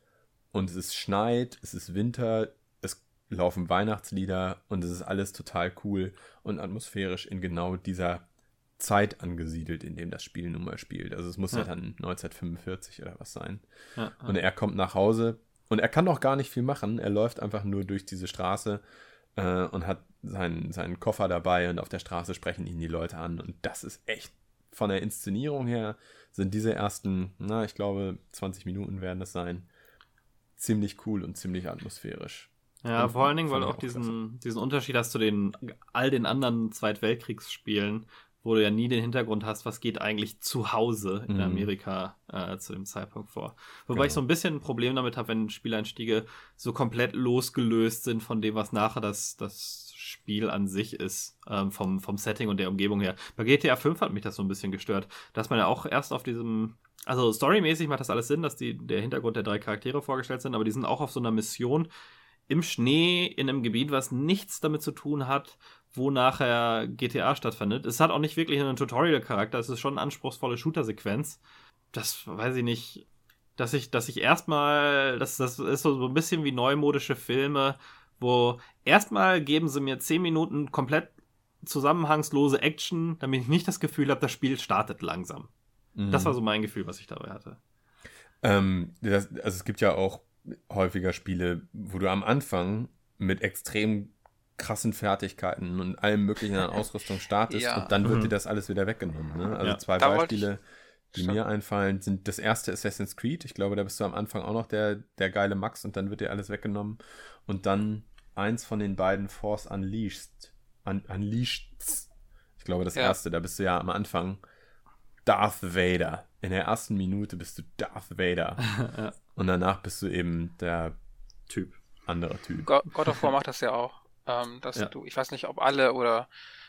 und es ist schneit, es ist Winter, es laufen Weihnachtslieder und es ist alles total cool und atmosphärisch in genau dieser Zeit angesiedelt, in dem das Spiel nun mal spielt. Also es muss ja, ja dann 1945 oder was sein. Ja, ja. Und er kommt nach Hause und er kann auch gar nicht viel machen. Er läuft einfach nur durch diese Straße äh, und hat seinen, seinen Koffer dabei und auf der Straße sprechen ihn die Leute an. Und das ist echt von der Inszenierung her sind diese ersten, na, ich glaube, 20 Minuten werden es sein, ziemlich cool und ziemlich atmosphärisch. Ja, und vor allen Dingen, weil du auch diesen, diesen Unterschied hast zu den all den anderen Zweitweltkriegsspielen, wo du ja nie den Hintergrund hast, was geht eigentlich zu Hause in mhm. Amerika äh, zu dem Zeitpunkt vor. Wobei genau. ich so ein bisschen ein Problem damit habe, wenn Spieleinstiege so komplett losgelöst sind von dem, was nachher das, das Spiel an sich ist, ähm, vom, vom Setting und der Umgebung her. Bei GTA 5 hat mich das so ein bisschen gestört, dass man ja auch erst auf diesem also storymäßig macht das alles Sinn, dass die, der Hintergrund der drei Charaktere vorgestellt sind, aber die sind auch auf so einer Mission im Schnee in einem Gebiet, was nichts damit zu tun hat, wo nachher GTA stattfindet. Es hat auch nicht wirklich einen Tutorial-Charakter, es ist schon eine anspruchsvolle Shooter-Sequenz. Das weiß ich nicht. Dass ich, dass ich erstmal, das, das ist so, ein bisschen wie neumodische Filme, wo erstmal geben sie mir 10 Minuten komplett zusammenhangslose Action, damit ich nicht das Gefühl habe, das Spiel startet langsam. Mhm. Das war so mein Gefühl, was ich dabei hatte. Ähm, das, also es gibt ja auch häufiger Spiele, wo du am Anfang mit extrem krassen Fertigkeiten und allem möglichen an Ausrüstung startest ja. und dann wird mhm. dir das alles wieder weggenommen. Ne? Also ja. zwei da Beispiele, die mir einfallen, sind das erste Assassin's Creed. Ich glaube, da bist du am Anfang auch noch der, der geile Max und dann wird dir alles weggenommen. Und dann eins von den beiden Force Unleashed. Un Unleashed. Ich glaube, das ja. erste, da bist du ja am Anfang Darth Vader. In der ersten Minute bist du Darth Vader. ja. Und danach bist du eben der Typ, anderer Typ. God of War macht das ja auch ähm, dass ja. du, ich weiß nicht, ob alle oder